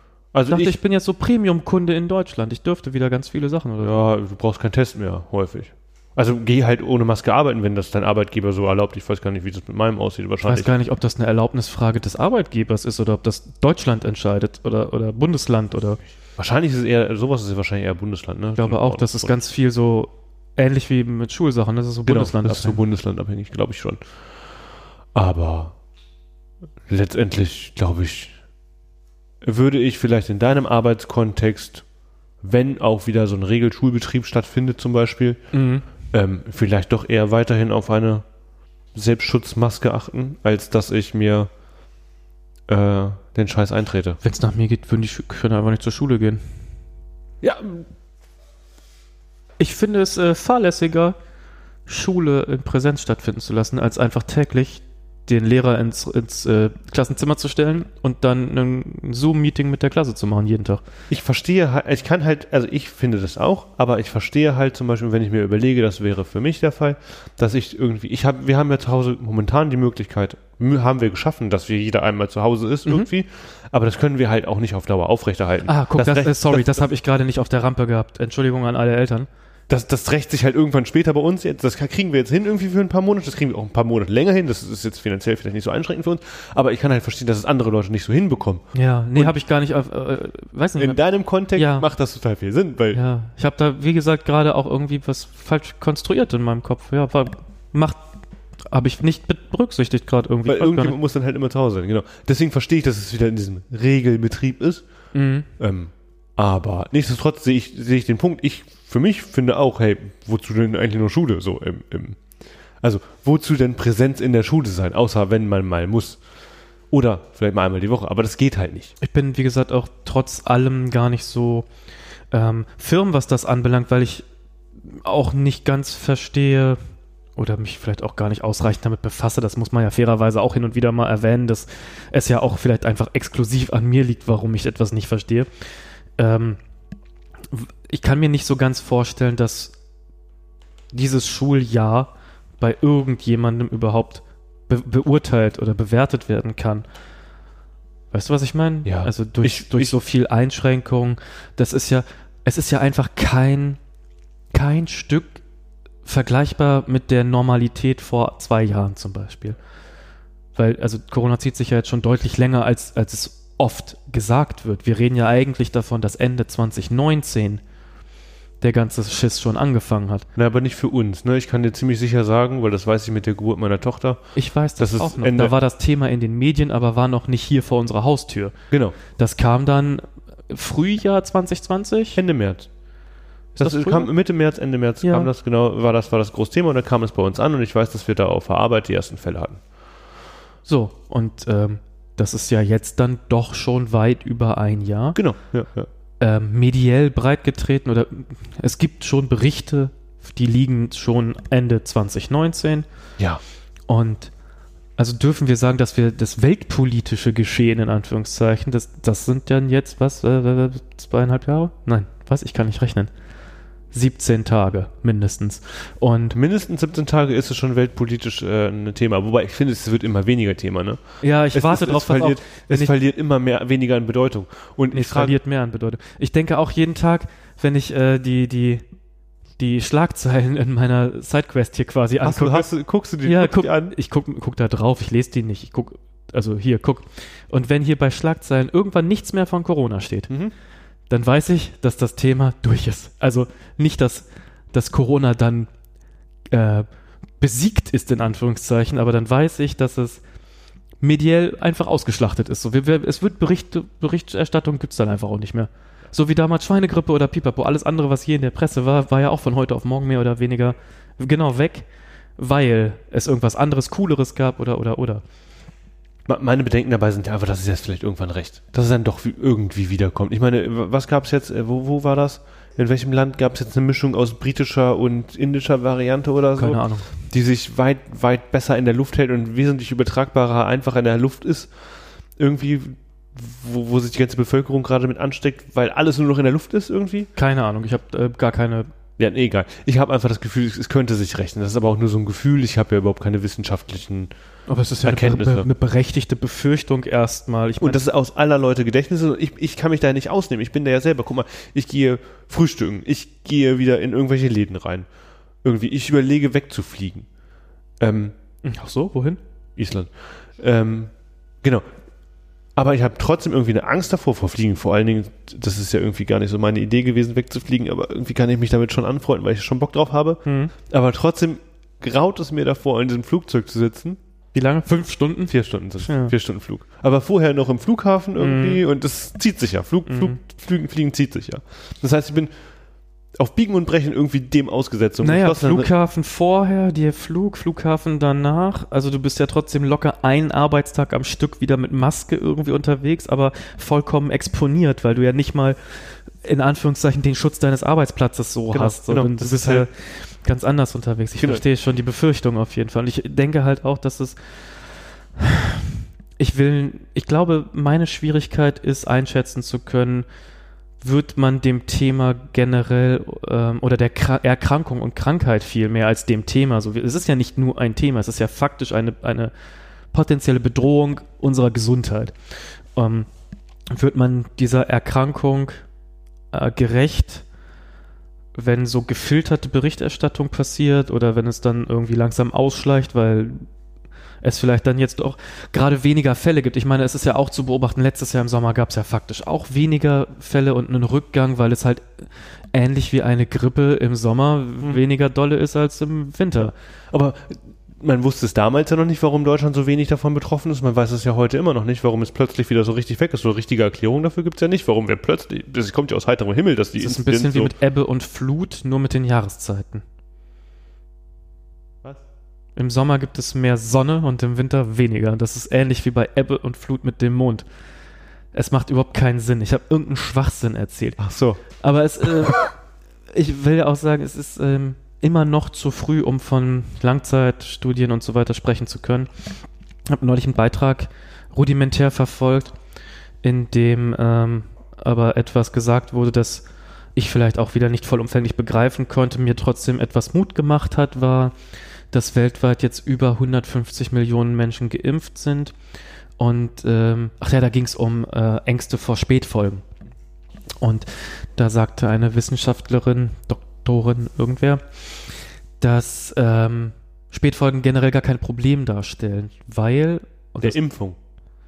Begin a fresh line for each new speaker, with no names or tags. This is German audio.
Also
dachte,
ich,
ich, bin jetzt so Premium-Kunde in Deutschland. Ich dürfte wieder ganz viele Sachen oder
Ja, du brauchst keinen Test mehr, häufig. Also geh halt ohne Maske arbeiten, wenn das dein Arbeitgeber so erlaubt. Ich weiß gar nicht, wie das mit meinem aussieht.
Ich weiß
Wahrscheinlich.
gar nicht, ob das eine Erlaubnisfrage des Arbeitgebers ist oder ob das Deutschland entscheidet oder, oder Bundesland oder.
Wahrscheinlich ist es eher, sowas ist wahrscheinlich eher Bundesland, ne?
Ich glaube auch, das ist ganz viel so ähnlich wie mit Schulsachen. Das ist so
genau,
Bundesland.
Bundesland. Das ist so bundeslandabhängig, glaube ich schon. Aber letztendlich, glaube ich, würde ich vielleicht in deinem Arbeitskontext, wenn auch wieder so ein Regelschulbetrieb stattfindet, zum Beispiel,
mhm.
ähm, vielleicht doch eher weiterhin auf eine Selbstschutzmaske achten, als dass ich mir äh, den Scheiß eintrete.
Wenn es nach mir geht, würden die Schü- Kinder einfach nicht zur Schule gehen.
Ja,
Ich finde es äh, fahrlässiger, Schule in Präsenz stattfinden zu lassen, als einfach täglich den Lehrer ins, ins äh, Klassenzimmer zu stellen und dann ein Zoom-Meeting mit der Klasse zu machen, jeden Tag.
ich verstehe halt, ich kann halt, also ich finde das auch, aber ich verstehe halt zum Beispiel, wenn ich mir überlege, das wäre für mich der Fall, dass ich irgendwie, ich habe, wir haben ja zu Hause momentan die Möglichkeit, mü- haben wir geschaffen, dass wir jeder einmal zu Hause ist irgendwie, aber das können wir halt auch nicht auf Dauer aufrechterhalten.
Mhm. Ah, guck, das,
Recht-
äh, sorry, das, habe ich gerade nicht auf der Rampe gehabt. Entschuldigung an alle Eltern.
das, das rächt sich halt irgendwann später bei uns. Jetzt, das kriegen wir jetzt hin irgendwie für ein paar Monate. Das kriegen wir auch ein paar Monate länger hin. Das ist jetzt finanziell vielleicht nicht so einschränkend für uns. Aber ich kann halt verstehen, dass es andere Leute nicht so hinbekommen.
Ja, nee, habe ich gar nicht. Auf, äh, weiß nicht.
In deinem Kontext
Ja.
macht das total viel Sinn, weil
ja, ich habe da, wie gesagt, gerade auch irgendwie was falsch konstruiert in meinem Kopf. Ja, war, macht, habe ich nicht berücksichtigt gerade irgendwie.
Weil
Ich weiß gar
irgendjemand muss dann halt immer zu Hause sein, genau. Deswegen verstehe ich, dass es wieder in diesem Regelbetrieb ist.
nicht. Mhm.
Ähm, aber nichtsdestotrotz sehe ich, sehe ich den Punkt. Ich für mich finde auch, hey, wozu denn eigentlich nur Schule? So im, im, also wozu denn Präsenz in der Schule sein, außer wenn man mal muss. Oder vielleicht mal einmal die Woche, aber das geht halt nicht.
Ich bin, wie gesagt, auch trotz allem gar nicht so ähm, firm, was das anbelangt, weil ich auch nicht ganz verstehe oder mich vielleicht auch gar nicht ausreichend damit befasse, das muss man ja fairerweise auch hin und wieder mal erwähnen, dass es ja auch vielleicht einfach exklusiv an mir liegt, warum ich etwas nicht verstehe. Ähm, w- ich kann mir nicht so ganz vorstellen, dass dieses Schuljahr bei irgendjemandem überhaupt be beurteilt oder bewertet werden kann. Weißt du, was ich meine?
Ja.
Also durch,
Ich-
durch
ich-
so viel Einschränkung. Das ist ja, es ist ja einfach kein, kein Stück vergleichbar mit der Normalität vor zwei Jahren zum Beispiel. Weil, also Corona zieht sich ja jetzt schon deutlich länger, als, als es oft gesagt wird. Wir reden ja eigentlich davon, dass Ende 2019 der ganze Schiss schon angefangen hat.
Na, aber nicht für uns. Ne? Ich kann dir ziemlich sicher sagen, weil das weiß ich mit der Geburt meiner Tochter.
Ich weiß das,
Das ist
auch noch.
Ende-
Da war das Thema in den Medien, aber war noch nicht hier vor unserer Haustür.
Genau,
Das kam dann Frühjahr 2020.
Ende März. Das,
das früher?
kam Mitte März, Ende März
Ja.
kam das genau, war das, war das große Thema und dann kam es bei uns an und ich weiß, dass wir da auf der Arbeit die ersten Fälle hatten.
So, und ähm, das ist ja jetzt dann doch schon weit über ein Jahr.
Genau, ja, ja.
ähm, mediell breitgetreten oder es gibt schon Berichte, die liegen schon Ende 2019
Ja.
und also dürfen wir sagen, dass wir das weltpolitische Geschehen in Anführungszeichen, das, das sind dann jetzt was, äh, äh, zweieinhalb Jahre? Nein, was? Ich kann nicht rechnen. 17 Tage mindestens. Und
Mindestens 17 Tage ist es schon weltpolitisch äh, ein Thema, wobei ich finde, es wird immer weniger Thema. Ne?
ja, ich
es
warte
es,
drauf,
es
pass auf.
verliert,
Wenn
es
ich-
verliert immer mehr, weniger an Bedeutung. Und
Nee,
ich
es
frage,
verliert mehr an Bedeutung. Ich denke auch jeden Tag, wenn ich äh, die, die, die Schlagzeilen in meiner Sidequest hier quasi
hast du,
angucke.
hast du, guckst du die,
ja,
guckst
guck,
die an?
ich guck, guck da drauf, ich lese die nicht. Ich guck, also hier, guck. Und wenn hier bei Schlagzeilen irgendwann nichts mehr von Corona steht,
Mhm.
dann weiß ich, dass das Thema durch ist. Also nicht, dass, dass Corona dann äh, besiegt ist, in Anführungszeichen, aber dann weiß ich, dass es mediell einfach ausgeschlachtet ist. So, wir, wir, es wird Bericht, Berichterstattung gibt's dann einfach auch nicht mehr. So wie damals Schweinegrippe oder Pipapo. Alles andere, was hier in der Presse war, war ja auch von heute auf morgen mehr oder weniger genau weg, weil es irgendwas anderes, Cooleres gab oder, oder, oder.
Me- Meine Bedenken dabei sind ja einfach, dass es jetzt vielleicht irgendwann recht. Dass es dann doch wie- irgendwie wiederkommt. Ich meine, w- was gab es jetzt, äh, wo, wo war das? In welchem Land gab es jetzt eine Mischung aus britischer und indischer Variante oder so?
Keine Ahnung.
die sich weit, weit besser in der Luft hält und wesentlich übertragbarer einfach in der Luft ist. Irgendwie, wo, wo sich die ganze Bevölkerung gerade mit ansteckt, weil alles nur noch in der Luft ist irgendwie.
Keine Ahnung. Ich habe äh, gar keine.
Ja, nee, egal. Ich habe einfach das Gefühl, es, es könnte sich rechnen. Das ist aber auch nur so ein Gefühl. Ich habe ja überhaupt keine wissenschaftlichen.
Aber es ist ja eine,
Erkenntnisse.
be- eine berechtigte Befürchtung erstmal. Ich
Und
meine,
das ist aus aller Leute Gedächtnisse. Ich, ich kann mich da nicht ausnehmen. Ich bin da ja selber. Guck mal, ich gehe frühstücken. Ich gehe wieder in irgendwelche Läden rein. Irgendwie, ich überlege wegzufliegen. Ähm,
ach so, wohin?
Island. Ähm, genau. Aber ich habe trotzdem irgendwie eine Angst davor vor Fliegen. Vor allen Dingen, das ist ja irgendwie gar nicht so meine Idee gewesen, wegzufliegen, aber irgendwie kann ich mich damit schon anfreunden, weil ich schon Bock drauf habe.
Hm.
Aber trotzdem graut es mir davor, in diesem Flugzeug zu sitzen.
Wie lange? Fünf Stunden?
Vier Stunden sind
Ja. Mhm.
vier Stunden Flug. Aber vorher noch im Flughafen irgendwie und das zieht sich ja. Flug, Flug, Flügen, Fliegen zieht sich ja. Das heißt, ich bin auf Biegen und Brechen irgendwie dem ausgesetzt. Und
Naja,
beschlossen-
Flughafen vorher, der Flug, Flughafen danach. Also du bist ja trotzdem locker einen Arbeitstag am Stück wieder mit Maske irgendwie unterwegs, aber vollkommen exponiert, weil du ja nicht mal in Anführungszeichen den Schutz deines Arbeitsplatzes so
Genau,
hast.
genau.
sondern du
Das
bist
ist halt-
ja ganz anders unterwegs. Ich
Genau.
verstehe schon die Befürchtung auf jeden Fall. Und ich denke halt auch, dass es ich will, ich glaube, meine Schwierigkeit ist einschätzen zu können, wird man dem Thema generell ähm, oder der Kra Erkrankung und Krankheit viel mehr als dem Thema. So, wie- es ist ja nicht nur ein Thema, es ist ja faktisch eine, eine potenzielle Bedrohung unserer Gesundheit. Ähm, wird man dieser Erkrankung äh, gerecht, wenn so gefilterte Berichterstattung passiert oder wenn es dann irgendwie langsam ausschleicht, weil es vielleicht dann jetzt auch gerade weniger Fälle gibt. Ich meine, es ist ja auch zu beobachten, letztes Jahr im Sommer gab es ja faktisch auch weniger Fälle und einen Rückgang, weil es halt ähnlich wie eine Grippe im Sommer weniger dolle ist als im Winter.
Aber man wusste es damals ja noch nicht, warum Deutschland so wenig davon betroffen ist. Man weiß es ja heute immer noch nicht, warum es plötzlich wieder so richtig weg ist. So eine richtige Erklärung dafür gibt es ja nicht, warum wir plötzlich. Das kommt ja aus heiterem Himmel, dass die
Es ist ein
Inzidenz
bisschen wie
so-
mit Ebbe und Flut, nur mit den Jahreszeiten.
Was?
Im Sommer gibt es mehr Sonne und im Winter weniger. Das ist ähnlich wie bei Ebbe und Flut mit dem Mond. Es macht überhaupt keinen Sinn. Ich habe irgendeinen Schwachsinn erzählt.
Ach so.
Aber es, äh, ich will ja auch sagen, es ist ähm, immer noch zu früh, um von Langzeitstudien und so weiter sprechen zu können. Ich habe neulich einen Beitrag rudimentär verfolgt, in dem ähm, aber etwas gesagt wurde, das ich vielleicht auch wieder nicht vollumfänglich begreifen konnte, mir trotzdem etwas Mut gemacht hat, war, dass weltweit jetzt über 150 Millionen Menschen geimpft sind. Und ähm, ach ja, da ging es um äh, Ängste vor Spätfolgen. Und da sagte eine Wissenschaftlerin, Doktorin, irgendwer, dass ähm, Spätfolgen generell gar kein Problem darstellen, weil. und
Der
das-
Impfung.